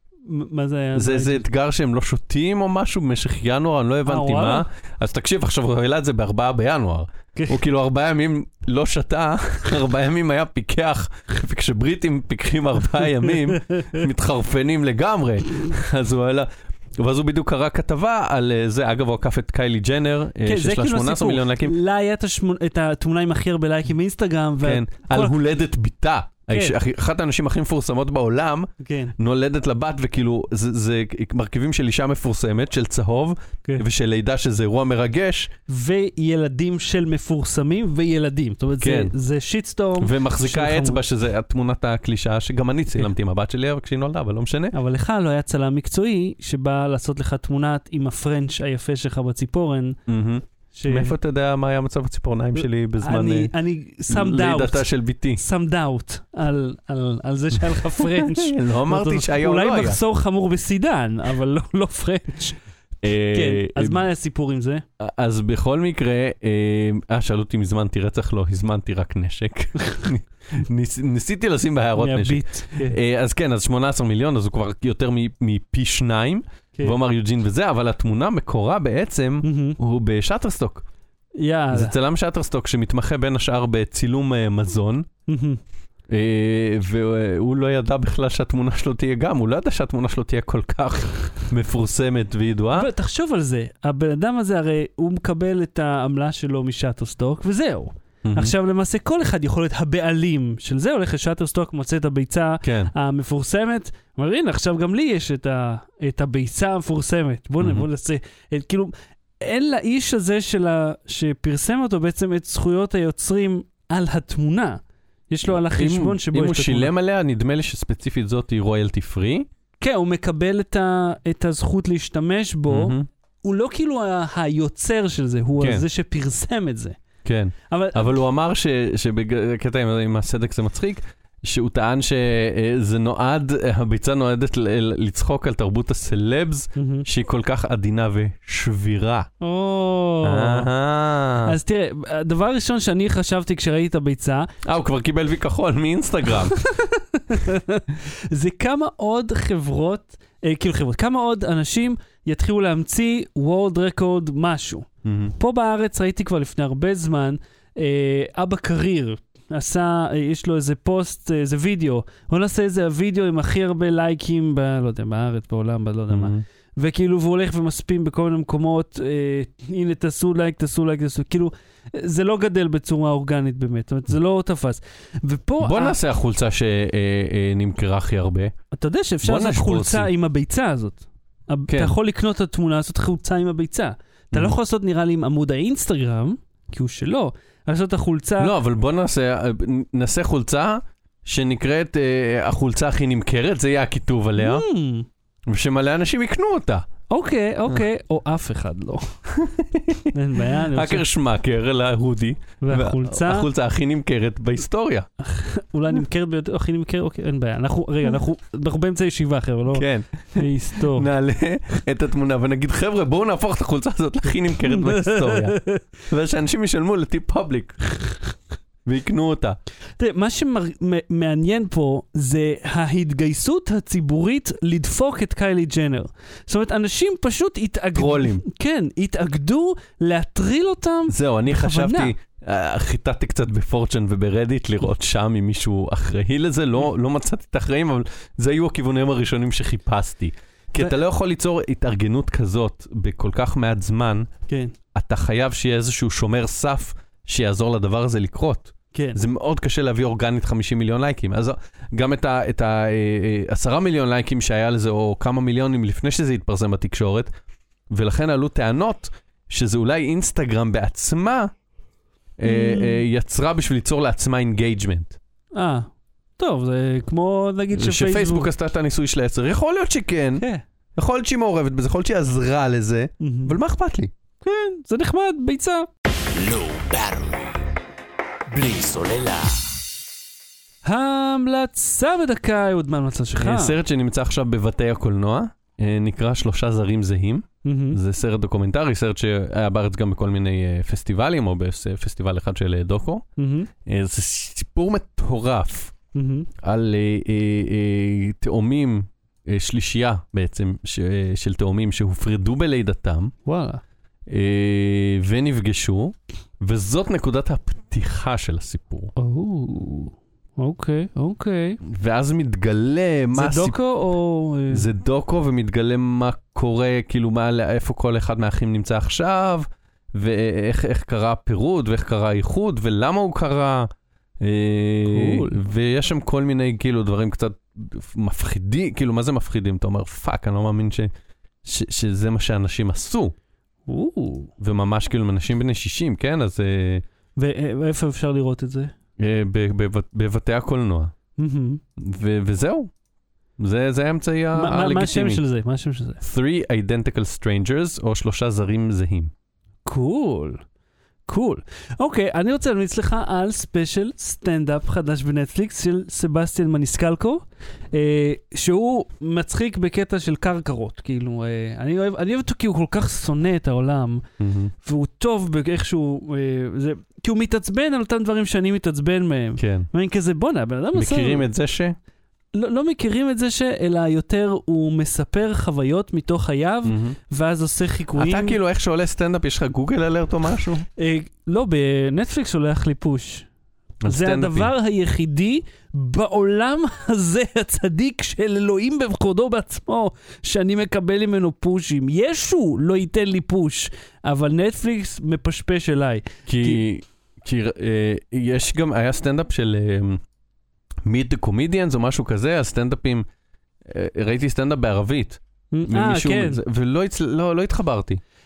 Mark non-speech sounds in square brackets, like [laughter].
מ- מה זה היה? זה איזה אתגר שהם לא שותים או משהו במשך ינואר, אני לא הבנתי וואלה. מה. אז תקשיב, עכשיו הוא העלה את זה בארבעה בינואר. כן. הוא כאילו ארבעה ימים לא שתה, [laughs] ארבעה ימים היה פיקח, וכשבריטים [laughs] פיקחים ארבעה ימים, מתחרפנים לגמרי. אז הוא העלה... ואז הוא בדיוק קרא כתבה על אה, זה, אגב הוא עקף את קיילי ג'נר, אה, כן, זה שיש לה כאילו 18 הסיפור. מיליון לייקים, לה היה את השמונ- את התמונה עם הכי הרבה לייקים באינסטגרם. וה- כן, על כל- הולדת בתה. כן. האיש- הכי- אחת הנשים הכי מפורסמות בעולם, כן. נולדת לבת, וכאילו, זה, זה מרכיבים של אישה מפורסמת, של צהוב, כן. ושל לידה שזה אירוע מרגש, וילדים של מפורסמים וילדים. זאת אומרת, זה- כן. זה שיטסטורם, שם ומחזיקה חמוד. אצבע, שזה תמונת הקלישאה שגם כן. אני צילמתי עם הבת שלי, אבל כשהיא נולדה, אבל לא משנה. אבל לך לא היה צלם מקצועי שבא לעשות לך תמונת עם הפרנץ' היפה שלך בציפורן. ש- מאיפה אתה יודע מה היה מצב הציפורניים שלי בזמן Mm-hmm. אני- אה, אני שם דאוט. לידתה של [laughs] בתי? שם דאוט על, על, על זה שהיה [laughs] לך פרנץ'. לא אמרתי שהיה או לא אולי היה. מחסור חמור בסידן, אבל לא, לא פרנץ'. אה, כן, אז אה, מה היה הסיפור עם זה? אז בכל מקרה, אה, אה, שאלו אותי אם הזמנתי רצח, לא, הזמנתי רק נשק. [laughs] ניס- ניסיתי לשים בהערות נשק. מהביט. כן, אה, אז כן, אז 18 מיליון, אז הוא כבר יותר מ- מפי שניים, כן. והוא אמר יוג'ין וזה, אבל התמונה מקורה בעצם, מהמם. הוא בשאטרסטוק. יאללה. זה צלם שטרסטוק שמתמחה בין השאר בצילום אה, מזון, מהמם. אה, והוא לא ידע בכלל שהתמונה שלו תהיה גם, הוא לא ידע שהתמונה שלו תהיה כל [laughs] כך מפורסמת וידועה. אבל תחשוב על זה, הבן אדם הזה הרי הוא מקבל את העמלה שלו משאטוסטוק וזהו. מהמם. עכשיו למעשה כל אחד יכול להיות הבעלים של זה, הולך לשאטוסטוק, מוצא את הביצה כן. המפורסמת. אומר, הנה, עכשיו גם לי יש את, ה, את הביצה המפורסמת. בואו מהמם. mm-hmm. נעשה, את, כאילו, אין לאיש הזה שלה, שפרסם אותו בעצם את זכויות היוצרים על התמונה. יש לו על החשבון אם- שבו אם יש הוא את התמונה. שילם עליה, נדמה לי שספציפית זאת היא רויאלטי פרי. כן, הוא מקבל את, ה, את הזכות להשתמש בו. Mm-hmm. הוא לא כאילו ה, היוצר של זה, הוא כן. כן. זה שפרסם את זה. כן. אבל, אבל הוא אמר ש- שבקטע עם- עם הסדק זה מצחיק. שהוא טען שזה נועד, הביצה נועדת ל- ל- לצחוק על תרבות הסלבס מהמם. שהיא כל כך עדינה ושבירה. אה, או... אהה. אז תראה, הדבר הראשון שאני חשבתי כשראיתי את הביצה, אה, הוא כבר קיבל וי כחול [laughs] מאינסטגרם. זה כמה עוד חברות, אה, כאילו חברות, כמה עוד אנשים יתחילו להמציא World Record משהו. פה בארץ ראיתי כבר לפני הרבה זמן, אה, אבא קריר, עשה, אה, יש לו איזה פוסט, אה, איזה וידאו. הוא עושה איזה הוידאו עם הכי הרבה לייקים, ב, לא יודע, בארץ, בעולם, ב, לא יודע מה. Mm-hmm. וכאילו, והוא הולך ומספים בכל מיני מקומות, אה, הנה, תעשו לייק, תעשו לייק, תעשו, כאילו, אה, זה לא גדל בצורה אורגנית באמת, זאת אומרת, זה לא תפס. ופה, בוא ה- נעשה החולצה שנמכרה הכי הרבה. אתה יודע שאפשר בוא לעשות נשפוץ. חולצה עם הביצה הזאת. ה- כן. Mhm. אתה יכול לקנות את התמונה, לעשות חולצה עם הביצה. אתה לא יכול לעשות, נראה לי, עם עמוד האינסטגרם, כי הוא שלו, לעשות את החולצה... לא, אבל בוא נעשה, נעשה חולצה שנקראת אה, החולצה הכי נמכרת, זה יהיה הכיתוב עליה, Hmm. ושמלא אנשים יקנו אותה. אוקיי, אוקיי, או אף אחד [laughs] לא. אין בעיה, אני חושב. האקר שמאקר אלא הודי. והחולצה, החולצה הכי נמכרת בהיסטוריה. אולי נמכרת ביותר, הכי נמכרת, אוקיי, אין בעיה. אנחנו, רגע, אנחנו אנחנו באמצע ישיבה, חבר'ה, לא Hmm. כן. היסטור. נעלה את התמונה ונגיד, חבר'ה, בואו נהפוך את החולצה הזאת להכי [laughs] נמכרת בהיסטוריה. ושאנשים ישלמו לטיפ פאבליק. ויקנו אותה. תראה, מה שמעניין פה זה ההתגייסות הציבורית לדפוק את קיילי ג'נר. זאת אומרת, אנשים פשוט התאגדו... טרולים. כן, התאגדו להטריל אותם. זהו, אני בכוונה. חשבתי, אה, חיטטתי קצת בפורצ'ן וברדיט לראות שם אם מישהו אחראי לזה, לא לא מצאתי את האחראים, אבל זה היו הכיוונים הראשונים שחיפשתי. כי ו- אתה לא יכול ליצור התארגנות כזאת בכל כך מעט זמן, כן, אתה חייב שיהיה איזשהו שומר סף שיעזור לדבר הזה לקרות. כן. זה מאוד קשה להביא אורגנית 50 מיליון לייקים. אז גם את ה- את ה- אה, אה, עשרה מיליון לייקים שהיה לזה, או כמה מיליונים לפני שזה התפרסם בתקשורת, ולכן עלו טענות שזה אולי אינסטגרם בעצמה אה, Mm. אה, יצרה בשביל ליצור לעצמה אינגייג'מנט. אה, טוב, זה כמו נגיד שפייסבוק... שפייסבוק עשתה את הניסוי של היצר, יכול להיות שכן, כן. יכול להיות שהיא מעורבת בזה, יכול להיות שהיא עזרה לזה, אבל מה אכפת לי? כן, זה נחמד, ביצה. Low Battery. לא, בלי סוללה. ההמלצה בדקה, אהוד, מה ההמלצה שלך? אה, סרט שנמצא עכשיו בבתי הקולנוע, אה, נקרא שלושה זרים זהים. מהמם. זה סרט דוקומנטרי, סרט שהיה בארץ גם בכל מיני אה, פסטיבלים, או בפסטיבל אחד של אה, דוקו. מהמם. אה, זה סיפור מטורף מהמם. על אה, אה, אה, תאומים, אה, שלישייה בעצם, ש, אה, של תאומים שהופרדו בלידתם וואלה. אה, ונפגשו, וזאת נקודת הפתיחה של הסיפור. או, אוקיי, אוקיי. ואז מתגלה מה זה הסיפור. דוקו או... אה, זה דוקו ומתגלה מה קורה, כאילו מה, איפה כל אחד מהאחים נמצא עכשיו, ואיך איך קרה הפירוד, ואיך קרה האיחוד, ולמה הוא קרה. אה, קול. ויש שם כל מיני כאילו דברים קצת מפחידים, כאילו מה זה מפחידים? אתה אומר פאק, אני לא מאמין ש, ש, שזה מה שאנשים עשו, או. וממש כאילו הם אנשים בני 60, כן? אז אה, ואיפה אפשר לראות את זה? אה, ב- ב- בבתי הקולנוע, מהמם. ו, וזהו. זה, זה האמצעי מה- מה- מה השם אה, הלגיטימי. של זה? מה השם של זה? Three identical strangers, או שלושה זרים זהים. קול. קול. אוקיי, אני רוצה להמליץ לך על ספיישל סטנדאפ חדש בנטפליקס של סבסטיאן מניסקלקו, אה, שהוא מצחיק בקטע של קרקרות, כאילו, אה, אני אוהב אני אוהב אותו כי הוא כל כך שונא את העולם, והוא טוב באיך שהוא, אה, זה, כי הוא מתעצבן על אותם דברים שאני מתעצבן מהם. כן. ואני כזה, בואנה, בן אדם עושה... מכירים את זה ש... לא, לא מכירים את זה ש... אלא יותר הוא מספר חוויות מתוך חייו, ואז עושה חיקויים. אתה כאילו איך שעולה סטנדאפ, יש לך גוגל אלרט או משהו? אה, לא, בנטפליקס שולח לי פוש. זה הסטנדאפים. הדבר היחידי בעולם הזה, הצדיק של אלוהים בכבודו בעצמו, שאני מקבל ממנו פושים. ישו לא ייתן לי פוש, אבל נטפליקס מפשפש אליי. כי... כי אה, יש גם, היה סטנדאפ של אה, מיד קומדיאנס או משהו כזה, הסטנדאפים, אה, ראיתי סטנדאפ בערבית. אה, ממישהו- כן. זה- ולא הצל- לא- לא התחברתי.